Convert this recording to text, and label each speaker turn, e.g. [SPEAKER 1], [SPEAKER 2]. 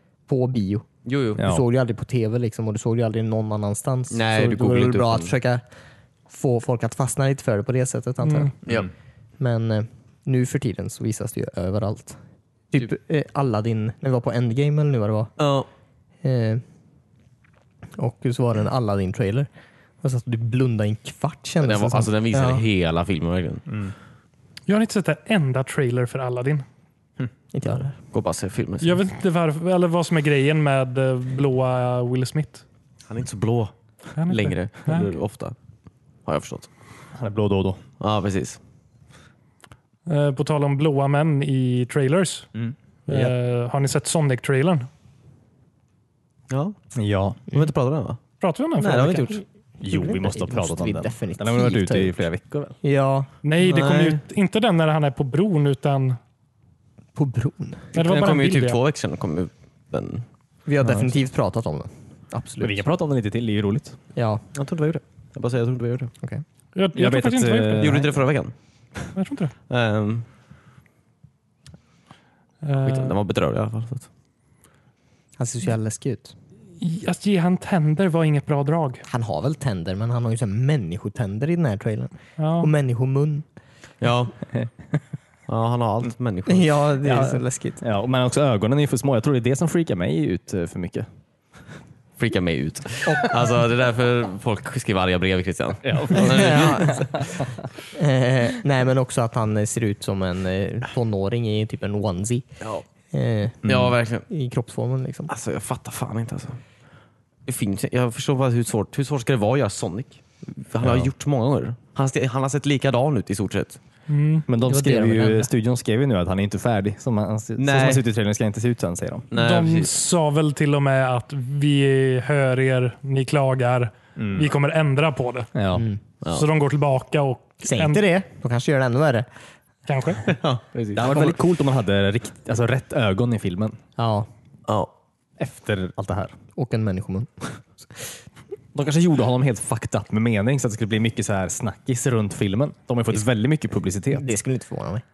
[SPEAKER 1] på bio.
[SPEAKER 2] jo, jo.
[SPEAKER 1] Du
[SPEAKER 3] Ja.
[SPEAKER 1] såg det ju aldrig på tv liksom, och du såg det ju aldrig någon annanstans.
[SPEAKER 2] Nej,
[SPEAKER 1] så
[SPEAKER 2] du
[SPEAKER 1] då var
[SPEAKER 2] googlade
[SPEAKER 1] det väl
[SPEAKER 2] inte
[SPEAKER 1] bra
[SPEAKER 2] upp
[SPEAKER 1] att
[SPEAKER 2] den.
[SPEAKER 1] försöka få folk att fastna lite för det på det sättet antar jag.
[SPEAKER 2] Ja.
[SPEAKER 1] Men eh, nu för tiden så visas det ju överallt. Typ,
[SPEAKER 2] Typ.
[SPEAKER 1] Eh, Aladdin, när vi var på Endgame eller nu vad det var.
[SPEAKER 2] Ja.
[SPEAKER 1] Eh, och så var det en Aladdin-trailer. Jag satt och du blundade i en kvart kändes
[SPEAKER 2] Den,
[SPEAKER 1] det
[SPEAKER 2] var,
[SPEAKER 1] som.
[SPEAKER 2] alltså, den visade
[SPEAKER 1] Ja,
[SPEAKER 2] hela filmen verkligen.
[SPEAKER 4] Mm. Jag har inte sett en enda trailer för Aladdin.
[SPEAKER 1] Inte jag heller.
[SPEAKER 2] Gå och bara se filmen.
[SPEAKER 4] Jag vet inte varför, eller vad som är grejen med eh, blåa Will Smith.
[SPEAKER 2] Han är inte så blå
[SPEAKER 4] Han är inte-
[SPEAKER 2] längre.
[SPEAKER 4] Nej.
[SPEAKER 2] Eller ofta. Har jag förstått.
[SPEAKER 3] Han är blå då och då.
[SPEAKER 2] Ja, precis.
[SPEAKER 4] Eh, På tal om blåa män i trailers.
[SPEAKER 3] Mm.
[SPEAKER 4] Eh, Har ni sett Sonic-trailern?
[SPEAKER 2] Ja.
[SPEAKER 3] Ja.
[SPEAKER 2] Vi har inte pratat om den va?
[SPEAKER 4] Pratade vi om den
[SPEAKER 2] Nej, det
[SPEAKER 4] förra
[SPEAKER 2] har vi inte
[SPEAKER 4] veckan?
[SPEAKER 2] gjort.
[SPEAKER 3] Jo, vi måste ha
[SPEAKER 1] Det
[SPEAKER 3] pratat
[SPEAKER 1] måste vi
[SPEAKER 3] om den.
[SPEAKER 1] definitivt
[SPEAKER 3] Den har väl varit ute
[SPEAKER 1] ha
[SPEAKER 3] i
[SPEAKER 1] gjort.
[SPEAKER 3] flera veckor? Väl?
[SPEAKER 1] Ja,
[SPEAKER 4] Nej, det kom
[SPEAKER 1] Nej.
[SPEAKER 4] ut, inte den när han är på bron utan... Nej,
[SPEAKER 1] på bron.
[SPEAKER 4] det var
[SPEAKER 2] Den
[SPEAKER 4] bara en
[SPEAKER 2] kom ju
[SPEAKER 4] bild.
[SPEAKER 2] typ
[SPEAKER 4] ja.
[SPEAKER 2] två veckor sedan. Kom ju den.
[SPEAKER 1] Vi har definitivt pratat om den. Absolut.
[SPEAKER 3] Men vi kan prata om den lite till, det är ju roligt.
[SPEAKER 1] Ja,
[SPEAKER 2] Jag trodde vi gjorde det. Jag bara säger, jag trodde vi gjorde det.
[SPEAKER 1] okej.
[SPEAKER 4] Jag, jag, tror
[SPEAKER 3] vet
[SPEAKER 4] faktiskt
[SPEAKER 3] att,
[SPEAKER 4] inte det.
[SPEAKER 3] eh,
[SPEAKER 2] Gjorde du inte det förra veckan?
[SPEAKER 4] Jag tror inte det.
[SPEAKER 2] Um,
[SPEAKER 4] Eh,
[SPEAKER 2] den var bedrövlig i alla fall. Så att.
[SPEAKER 1] Han ser så jävla läskig ut.
[SPEAKER 4] Eh, Att ge han tänder var inget bra drag.
[SPEAKER 1] Han har väl tänder, men han har ju så här människotänder i den här trailern.
[SPEAKER 4] Ja.
[SPEAKER 1] Och människomun.
[SPEAKER 2] Ja. ja, han har allt människor.
[SPEAKER 1] Ja, det är
[SPEAKER 3] Ja.
[SPEAKER 1] så läskigt.
[SPEAKER 3] Ja, och- men också ögonen är för små. Jag tror det är det som freakar mig ut eh, för mycket.
[SPEAKER 2] Freakar mig ut. Alltså, det är därför folk skriver arga brev Christian.
[SPEAKER 1] Ja. eh, nej, men också att han eh, ser ut som en eh, tonåring i typ en onesie.
[SPEAKER 2] Ja.
[SPEAKER 1] Eh,
[SPEAKER 2] ja, verkligen.
[SPEAKER 1] I kroppsformen liksom.
[SPEAKER 2] Alltså, jag fattar fan inte alltså. Det finns, jag förstår bara hur svårt, hur svårt ska det vara att göra Sonic? Han har
[SPEAKER 3] Ja.
[SPEAKER 2] gjort många gånger. Han, ste- han har sett likadan ut i stort sett.
[SPEAKER 3] Men de
[SPEAKER 1] Det var
[SPEAKER 3] skrev
[SPEAKER 1] det de
[SPEAKER 3] ju,
[SPEAKER 1] nämnde.
[SPEAKER 3] studion skrev ju nu att han är inte färdig. Som han, så som
[SPEAKER 2] Nej.
[SPEAKER 3] han ser ut i trailern ska han inte se ut sen, säger de.
[SPEAKER 2] Nej,
[SPEAKER 4] de
[SPEAKER 2] precis.
[SPEAKER 4] sa väl till och med att vi hör er, ni klagar, vi kommer ändra på det.
[SPEAKER 3] Ja.
[SPEAKER 1] Mm.
[SPEAKER 4] Så de går tillbaka och...
[SPEAKER 1] Säg
[SPEAKER 4] änd-
[SPEAKER 1] inte det. De kanske gör det ännu värre.
[SPEAKER 4] Kanske.
[SPEAKER 3] Det hade varit väldigt coolt om man hade rikt, alltså, rätt ögon i filmen
[SPEAKER 1] Ja,
[SPEAKER 2] Ja.
[SPEAKER 3] efter allt det här.
[SPEAKER 1] och en människomun.
[SPEAKER 3] De kanske gjorde honom helt fucked up med mening så att det skulle bli mycket så här snackis runt filmen. De har ju fått väldigt mycket publicitet.
[SPEAKER 1] Det skulle inte förvåna mig.